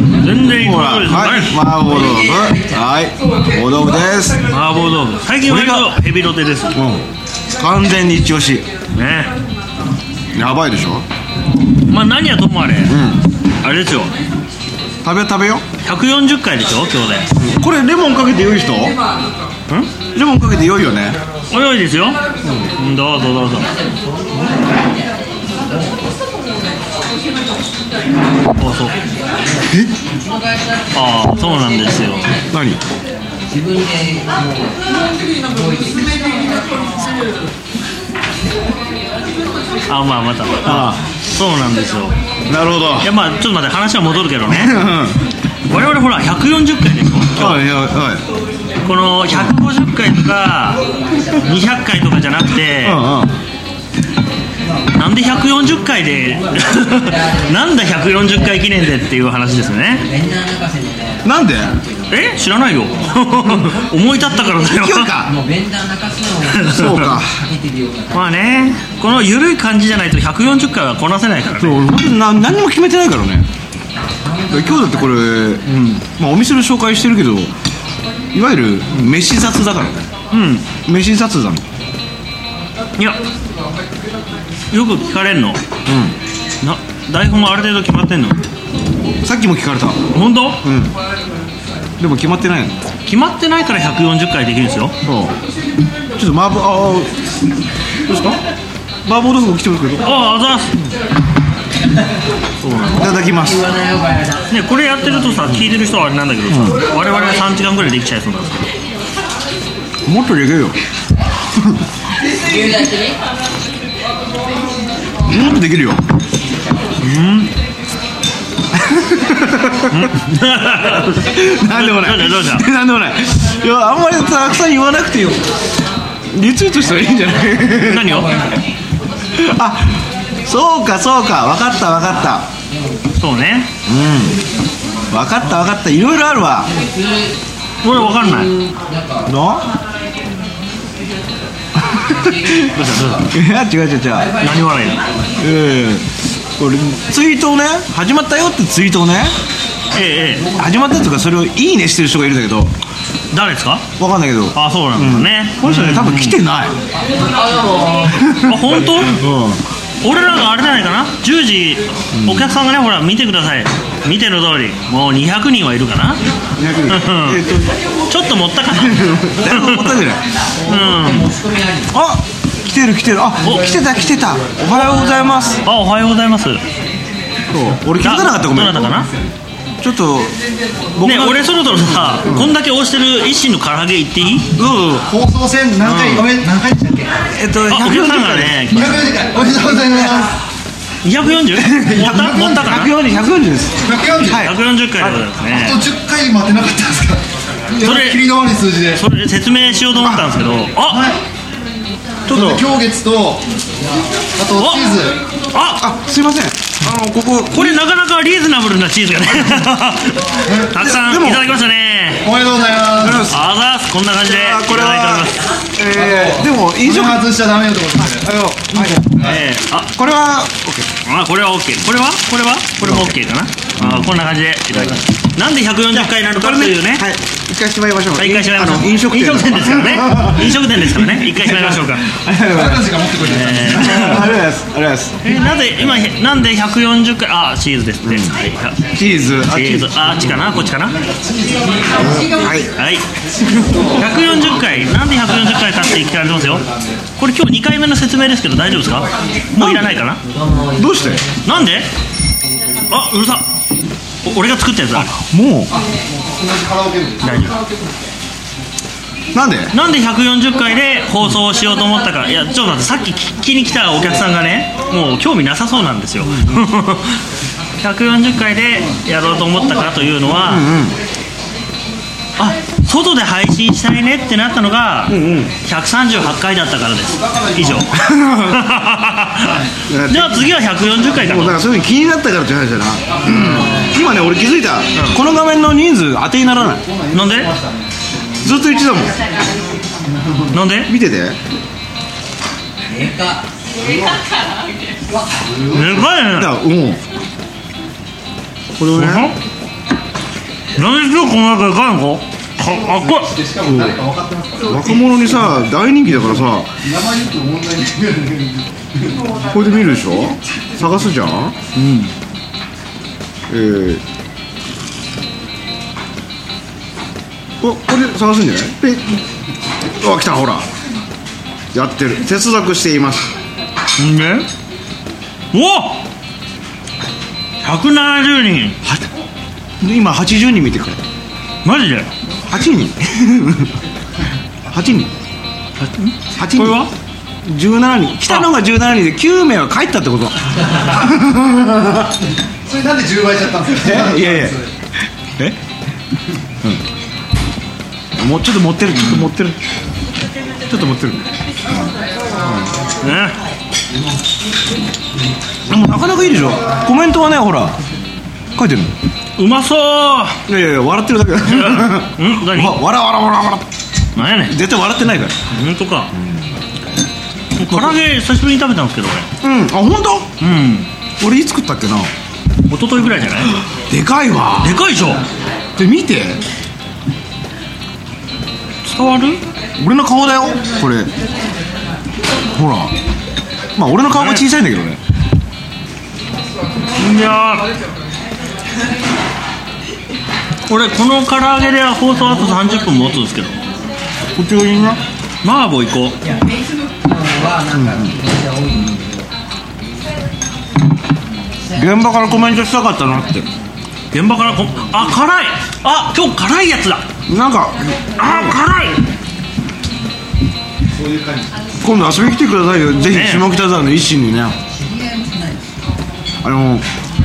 全然いいほこらとですはいね麻婆豆腐はいお豆腐ですうん麻婆豆腐最近割とヘビロテです完全に一押しねやばいでしょまあ何はともあれうんあれですよ食べ食べよ140回でしょ今日でこれレモンかけて良い人うんレモンかけて良いよねおよいですよ、うん、どうぞどうぞあそうえああそうなんですよ何あまあまたあそうなんですよなるほどいやまあちょっと待って話は戻るけどうんね我々ほら140回でしょはいはこの150回とか200回とかじゃなくていはいなんで140回で なんだ140回記念でっていう話ですねうんうんなんでえ知らないよ 思い立ったからだよ勢いかもうベンダー泣かすのをそうか見てみようか まあねこの緩い感じじゃないと140回はこなせないからねそう俺な何も決めてないからね今日だってこれ、まあ、お店の紹介してるけどいわゆる飯雑だからねうん飯雑だのいやよく聞かれんのうな台本はある程度決まってんのんさっきも聞かれたう本当んでも決まってないのそ決まってないから140回できるんですようちょっと麻婆ああどうですか麻婆豆腐も来てますけどいあああざーすそうなのただきますなよガヤさんねこれやってるとさ聞いてる人はあれなんだけどさ、我々は3時間ぐらいできちゃいそうなんですけ どもっとでけるよ夕立にもっとできるよなんでもない。どうしたどうした なんでもない。いや、あんまりたくさん言わなくていいよ。リツイートしたらいいん じゃない何をあ、そうか、そうか。わかった、わかった。そうねうん。わかった、わかった。いろいろあるわ。俺わかんないどうのしたどうしいや、違う違う違う。た何笑いだええ俺、ツイートをね、始まったよってツイートをね、ええええ始まったとか、それをいいねしてる人がいるんだけど、誰ですかわかんないけど、あそうなんだね、この人ね、多分来てない。あ本当うん。俺らがあれじゃないかな10時、お客さんがねほら見てください見ての通りもう200人はいるかな200人。えっと、ちょっと持 ったかなだいぶ持ったんじゃないうんあ来てる来てるあお来てた来てたおはようございますあおはようございますそう俺気づかなかったごめんどなたかなちょっと僕ねの俺そろそろさ、こんだけ押してる一心の唐揚げ行っていいどうぞどうぞ放送戦何回、ごめん何回でしたっけえっとあお客140さんが回ですね240回おめでとうございます 240? 持っ た持ったかな140 140です140、はい140回でございますあとね10回待てなかったんですかそれ切りの悪い数字でそれで説明しようと思ったんですけどあちょっと今日月とあとチーズああすいませんあのこここれなかなかリーズナブルなチー ズがねたくさでんもいただきましたねおめでとうございますあざーすこんな感じでいたあだいておこれりはますえーでも飲食これあ外しちゃダメよってことですねのはいええあこれはあこれは OK これはこれはこれも OK かな、あーこんな感じでいただきますなんで140回になるかというねはい一回しまいましょう一回しまいましょあうの飲食店のです から ね飲食店ですからね一回しまいましょうかありがとうござい誰またちが持ってくれたんでえすねー すありがとうございますありがとうございますえなぜ今へなんで140回あチーズですね、はいあチーズあチーズああっちかなこっちかなはいはい140回なんで140回かって聞かれてますよこれ今日2回目の説明ですけど大丈夫ですかもういらないかなどうしてなんであうるさお俺が作ったやつだもう同じカラオケ部大丈夫なんでなんで140回で放送をしようと思ったかいやちょっと待ってさっき聞きに来たお客さんがねもう興味なさそうなんですよ 140回でやろうと思ったからというのは、あ外で配信したいねってなったのが138回だったからです以 上 では次は140回だもうだからそういうふうに気になったからって話だな、うん、今ね俺気づいた、この画面の人数当てにならないなんでずっと言ってたもんなんで見ててでかいねだからうんこれをねなんで今日この中でかいのかかかっこいい若者にさ大人気だからさこれで見るでしょ探すじゃんうんえーおこれで探すんじゃないであ来たほらやってる節約していますんでお170人は今80人見てくれマジで8人8人8人これは17人来たのが17人で9名は帰ったってことそれなんで10倍ちゃったんですかえいやいやえうんもうちょっと持ってるちょっと持ってるちょっと持ってるねでもなかなかいいでしょコメントはねほら書いてるのうまそういやいや笑ってるだけだわ ん何わらわらわらわら何やねん絶対笑ってないから本当か唐揚げ久しぶりに食べたんですけどうんあ本当俺うん俺いつ食ったっけな一昨日ぐらいじゃないでかいわでかいでしょで見て伝わる俺の顔だよこれほらまあ俺の顔が小さいんだけどねいやー俺この唐揚げで放送あと30分持つんですけどこっちがいいな麻婆行こう現場からコメントしたかったなって現場からこあ辛いあ今日辛いやつだなんかあ辛い今度遊びに来てくださいよぜねえひ下北沢の一心にねあの